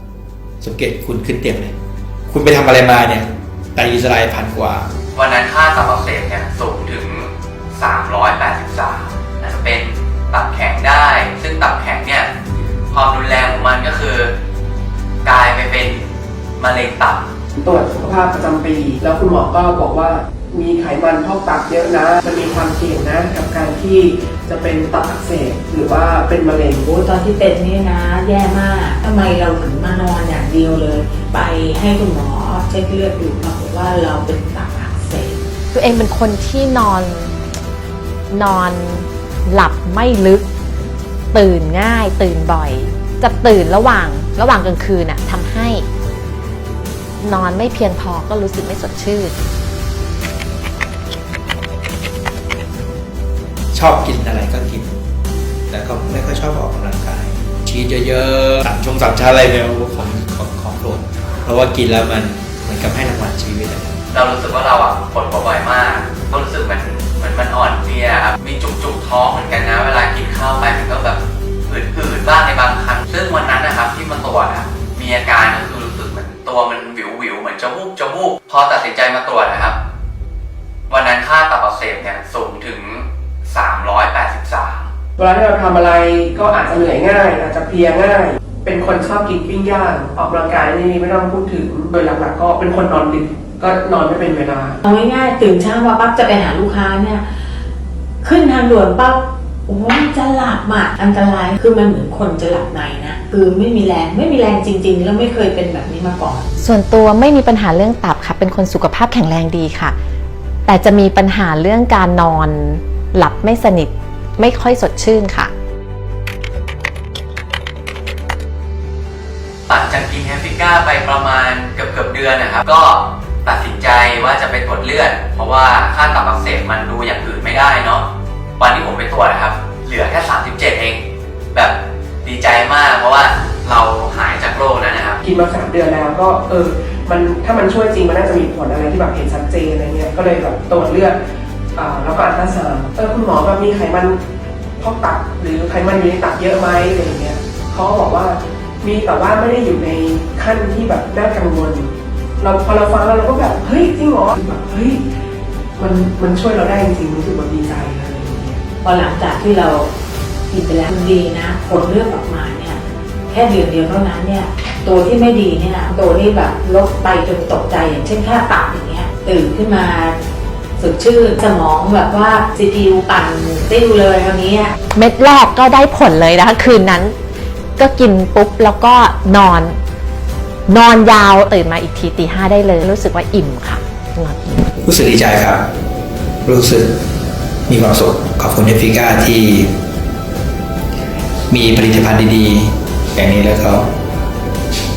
สมเกตคุณขึ้นเตียงเลย คุณไปทำอะไรมาเนี่ยไตรกลีเซอไรด์พันกว่า วันนั้นค่าตับอักเสบเนี่ยสูงถึง 383อาจจะเป็นตับแข็งได้ ซึ่งตับแข็งเนี่ยความรุนแรงของมันก็คือกลายไปเป็นมะเร็งตับตรวจสุขภาพประจำปี แล้วคุณหมอก็บอกว่า มีไขมันพอกตับเยอะนะ มันมีความเสี่ยงนะกับการที่จะเป็นตับอักเสบหรือว่าเป็นมะเร็ง โอ้ตอนที่เป็นนี่นะ แย่มากทำไมเราถึงมานอนอย่างเดียวเลย ไปให้คุณหมอเช็คเลือดดูปรากฏว่าเราเป็นตับอักเสบตัวเองเป็นคนที่นอนนอนหลับไม่ลึก ตื่นง่าย ตื่นบ่อย จะตื่นระหว่างระหว่างกลางคืนน่ะทำให้ นอนไม่เพียงพอก็รู้สึกไม่สดชื่น ชอบกินอะไรก็กิน แต่ก็ไม่ค่อยชอบออกกำลังกาย ชีสเยอะๆสามชงสามชาอะไรเนี่ยของของของโปรดเพราะว่ากินแล้วมันเหมือนกับให้รางวัลชีวิตอะเรารู้สึกว่าเราอะปวดหัวบ่อยมากก็รู้สึกเหมือนเหมือนมันอ่อนเพลียครับมีจุกจุกๆท้องเหมือนกันนะ เวลากินข้าวไปมันก็แบบอืดๆบ้างในบางครั้ง ซึ่งวันนั้นนะครับที่มาตรวจอะมีอาการก็คือรู้สึกเหมือนตัวมันวิววิวๆเหมือนจะวูบจะวูบพอตัดสินใจมาตรวจนะครับ วันนั้นค่าตับอักเสบเนี่ยสูงถึง 383 เวลาที่เราทำอะไรก็อาจจะเหนื่อยง่าย อาจจะเพลียง่าย เป็นคนชอบกินปิ้งย่างออกกำลังกายนี่ไม่ต้องพูดถึงโดยหลักๆก็เป็นคนนอนดึกก็นอนไม่เป็นเวลา เอาง่ายๆตื่นเช้ามาปั๊บจะไปหาลูกค้าเนี่ย ขึ้นทางด่วนปั๊บโอ้ยจะหลับอะอันตรายคือมันเหมือนคนจะหลับในนะคือไม่มีแรงไม่มีแรงจริง ๆ แล้วไม่เคยเป็นแบบนี้มาก่อน ส่วนตัวไม่มีปัญหาเรื่องตับค่ะ เป็นคนสุขภาพแข็งแรงดีค่ะ แต่จะมีปัญหาเรื่องการนอน หลับไม่สนิท ไม่ค่อยสดชื่นค่ะ หลังจากกินแฮปปิก้าไปประมาณเกือบเกือบๆเดือนนะครับ ก็ตัดสินใจว่าจะไปตรวจเลือด เพราะว่าค่าตับอักเสบมันดูอย่างอื่นไม่ได้เนาะวันที่ผมไปตรวจนะครับ เหลือแค่37 เอง แบบดีใจมากเพราะว่าเราหายจากโรคนั้นนะครับ กินมาสามเดือนแล้วก็เออ มันถ้ามันช่วยจริงมันน่าจะมีผลอะไรที่แบบเห็นชัดเจนอะไรเงี้ย ก็เลยแบบตรวจเลือด อ่าแล้วก็อัลตราซาวด์เออคุณหมอแบบมีไขมันพอกตับหรือไขมันอยู่ในตับเยอะไหมอะไรเงี้ยเขาก็บอกว่ามีแต่ว่าไม่ได้อยู่ในขั้นที่แบบน่ากังวล เราพอเราฟังแล้วเราก็แบบเฮ้ยจริงเหรอแบบเฮ้ยมันมันช่วยเราได้จริงรู้สึกแบบดีใจอะไรอย่างเงี้ยพอหลังจากที่เรากินไปแล้วดีนะผลเลือดออกมาเนี่ย แค่เดือนเดียวเท่านั้นเนี่ย ตัวที่ไม่ดีเนี่ยนะตัวที่แบบลดไปจนตกใจอย่างเช่นแค่ตับอย่างเงี้ยตื่นขึ้นมา สดชื่นสมองแบบว่าซีพียูปั่นติ้วเลยคราวนี้อะเม็ดแรกก็ได้ผลเลยนะคะ คืนนั้น ก็กินปุ๊บแล้วก็นอน นอนยาวตื่นมาอีกทีตีห้าได้เลย รู้สึกว่าอิ่มค่ะนอนอิ่มรู้สึกดีใจครับ รู้สึกมีความสุขขอบคุณเอฟริกาที่ มีผลิตภัณฑ์ดีๆ อย่างนี้แล้วเขา